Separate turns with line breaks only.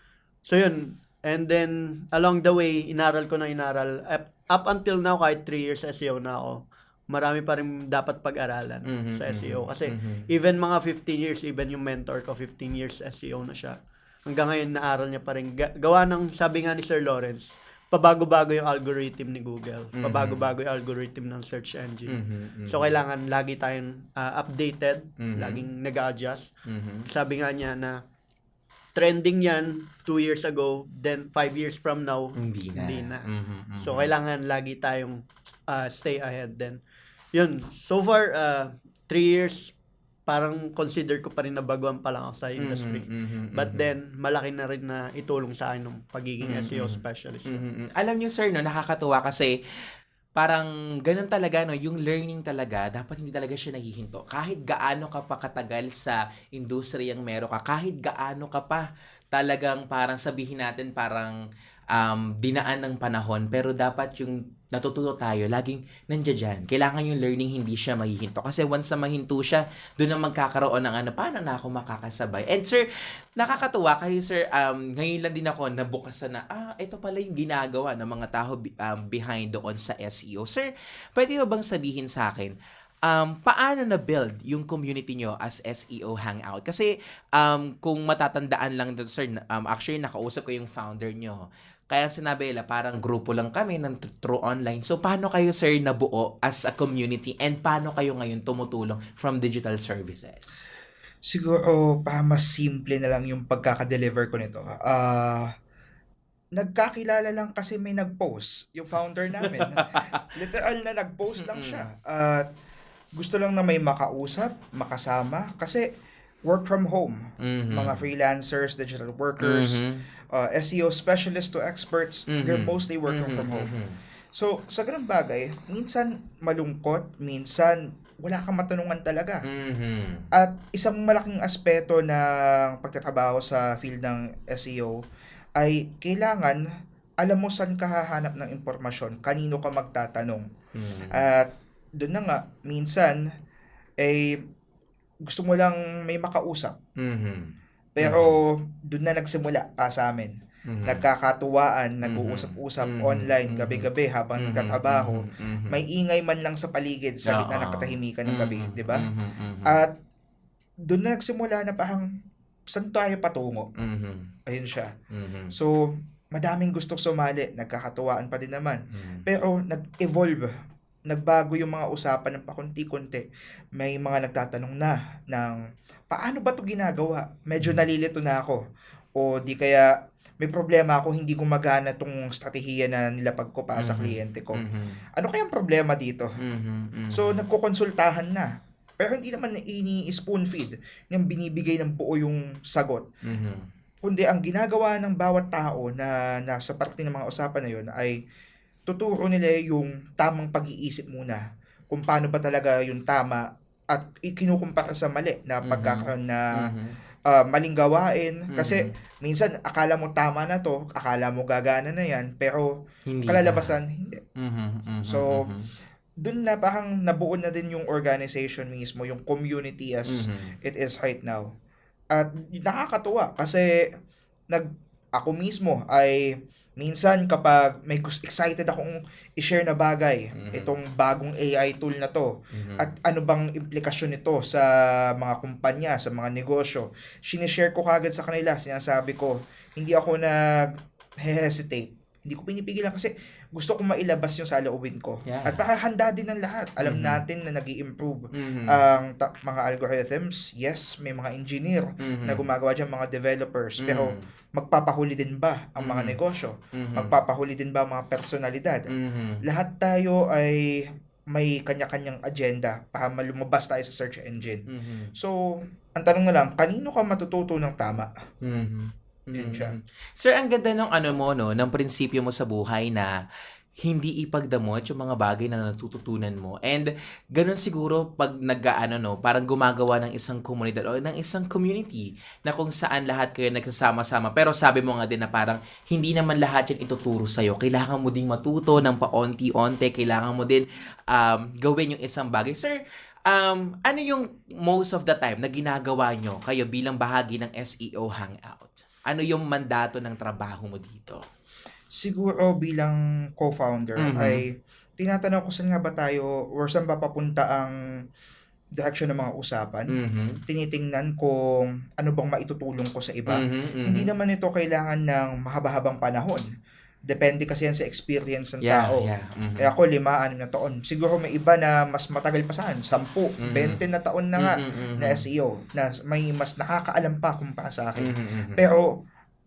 So, yun. And then, along the way, inaral ko na inaral. Up, up until now, kahit 3 years SEO na ako, marami pa rin dapat pag-aralan
Mhm.
sa SEO. Kasi,
Mhm.
even mga 15 years, even yung mentor ko, 15 years SEO na siya. Hanggang ngayon, naaral niya pa rin. Ga- gawa ng, sabi nga ni Sir Lawrence, pabago-bago yung algorithm ni Google.
Mhm.
Pabago-bago yung algorithm ng search engine.
Mhm, mhm.
So, kailangan lagi tayong ah, updated,
Mhm.
laging nag-adjust.
Mhm.
Sabi nga niya na trending yan two years ago, then five years from now,
Hindi na.
Hindi na.
Mhm, mhm.
So, kailangan lagi tayong ah, stay ahead then. Yun, so far, ah, three years, parang consider ko pa rin na baguhan pa lang ako sa industry.
Mhm, mhm,
But
mhm.
then, malaki na rin na itulong sa akin ng pagiging
Mhm.
SEO specialist.
Mhm. Alam niyo sir, no, nakakatuwa kasi parang ganun talaga, no, yung learning talaga, dapat hindi talaga siya nahihinto. Kahit gaano ka pa katagal sa industriyang meron ka, kahit gaano ka pa talagang parang sabihin natin parang um, dinaan ng panahon, pero dapat yung natututo tayo, laging nandiyan. Kailangan yung learning hindi siya mahihinto. Kasi once na mahinto siya, doon na magkakaroon ng ano, paano na ako makakasabay? And sir, nakakatuwa kayo sir, um, ngayon lang din ako nabukasan na, ah, ito pala yung ginagawa ng mga tao um, behind doon sa SEO. Sir, pwede mo bang sabihin sa akin, um, paano na-build yung community nyo as SEO Hangout? Kasi um, kung matatandaan lang doon sir, na- um, actually nakausap ko yung founder nyo. Kaya sinabi nila, parang grupo lang kami ng through online. So, paano kayo, sir, nabuo as a community? And paano kayo ngayon tumutulong from digital services?
Siguro, pa mas simple na lang yung pagkaka-deliver ko nito. Ah, nagkakilala lang kasi may nag-post, yung founder namin. Literal na nag-post lang siya. At gusto lang na may makausap, makasama, kasi work from home.
Mhm.
Mga freelancers, digital workers,
Mhm.
Uh, SEO specialists to experts, they're
Mhm.
mostly working
Mhm,
from home.
mhm.
So, sa ganung bagay, minsan malungkot, minsan wala kang matanungan talaga.
Mhm.
At isang malaking aspeto ng pagtatrabaho sa field ng SEO ay kailangan alam mo saan ka hahanap ng impormasyon, kanino ka magtatanong.
Mhm.
At doon na nga, minsan, eh, gusto mo lang may makausap.
Mhm.
Pero doon na nagsimula ah, sa amin.
Mhm.
Nagkakatuwaan,
Mhm.
nag-uusap-usap
Mhm.
online,
Mhm.
gabi-gabi habang
Mhm.
nagtatrabaho.
Mhm. Mhm.
May ingay man lang sa paligid sa gitna ng katahimikan ng gabi,
Mhm.
di ba?
Mhm. Mhm.
At doon na nagsimula na parang saan tayo patungo?
Mhm.
Ayun siya.
Mhm.
So, madaming gustong sumali, nagkakatuwaan pa din naman.
Mhm.
Pero nag-evolve, nagbago yung mga usapan ng pakunti-kunti. May mga nagtatanong na ng paano ba to ginagawa? Medyo nalilito na ako. O di kaya may problema ako, hindi gumagana tong strategiya na nilapag ko para sa
Mhm.
kliyente ko.
Mhm.
Ano kayang problema dito?
Mhm. Mhm.
So, nagkukonsultahan na. Pero hindi naman ini-spoon feed ng binibigay ng buo yung sagot.
Mhm.
Kundi ang ginagawa ng bawat tao na nasa parte ng mga usapan na yun ay tuturo nila yung tamang pag-iisip muna kung paano ba talaga yung tama at ikinukumpara sa mali na
Mhm.
pagkakaroon na
Mhm.
ah, maling gawain. Kasi
Mhm.
minsan akala mo tama na to, akala mo gagana na yan, pero
Hindi
kalalabasan hindi.
na. Mhm. Mhm.
So,
Mhm.
Doon na parang nabuo na din yung organization mismo, yung community as
Mhm.
it is right now. At nakakatuwa kasi nag ako mismo ay minsan kapag may gusto excited akong i-share na bagay,
Mhm.
itong bagong AI tool na to,
Mhm.
at ano bang implikasyon nito sa mga kumpanya, sa mga negosyo, sinishare ko kagad sa kanila, sinasabi ko, hindi ako nag-hesitate. Hindi ko pinipigilan kasi gusto ko mailabas yung saloobin ko.
Yeah.
At para handa din ng lahat. Alam
Mhm.
natin na nag improve
Mhm.
ang ta- mga algorithms. Yes, may mga engineer
Mhm.
na gumagawa dyan, mga developers. Pero
Mhm.
magpapahuli din ba ang mga
Mhm.
negosyo?
Mhm.
Magpapahuli din ba ang mga personalidad?
Mhm.
Lahat tayo ay may kanya-kanyang agenda para lumabas tayo sa search engine.
Mhm.
So, ang tanong na lang, kanino ka matututo ng tama?
Mhm.
Yun siya.
Mhm. Sir, ang ganda ng ano mo, no, ng prinsipyo mo sa buhay na hindi ipagdamot yung mga bagay na natututunan mo. And ganun siguro pag nag-ano, no, parang gumagawa ng isang komunidad o ng isang community na kung saan lahat kayo nagsasama-sama. Pero sabi mo nga din na parang hindi naman lahat yan ituturo sa'yo. Kailangan mo ding matuto ng paonti-onti. Kailangan mo din um, gawin yung isang bagay. Sir, um, ano yung most of the time na ginagawa nyo kayo bilang bahagi ng SEO Hangout? Ano yung mandato ng trabaho mo dito?
Siguro bilang co-founder
Mhm.
ay tinatanong ko saan nga ba tayo or saan ba papunta ang direction ng mga usapan.
Mhm.
Tinitingnan kung ano bang maitutulong ko sa iba.
Mhm, mhm.
Hindi naman ito kailangan ng mahaba-habang panahon. Depende kasi yan sa experience ng
Yeah,
tao.
yeah. mhm.
Kaya ako, lima, anim na taon. Siguro may iba na mas matagal pa saan, sampu,
Mhm.
20 na taon na nga
Mhm, mhm.
na SEO, na may mas nakakaalam pa kumpara sa akin.
Mhm, mhm.
Pero,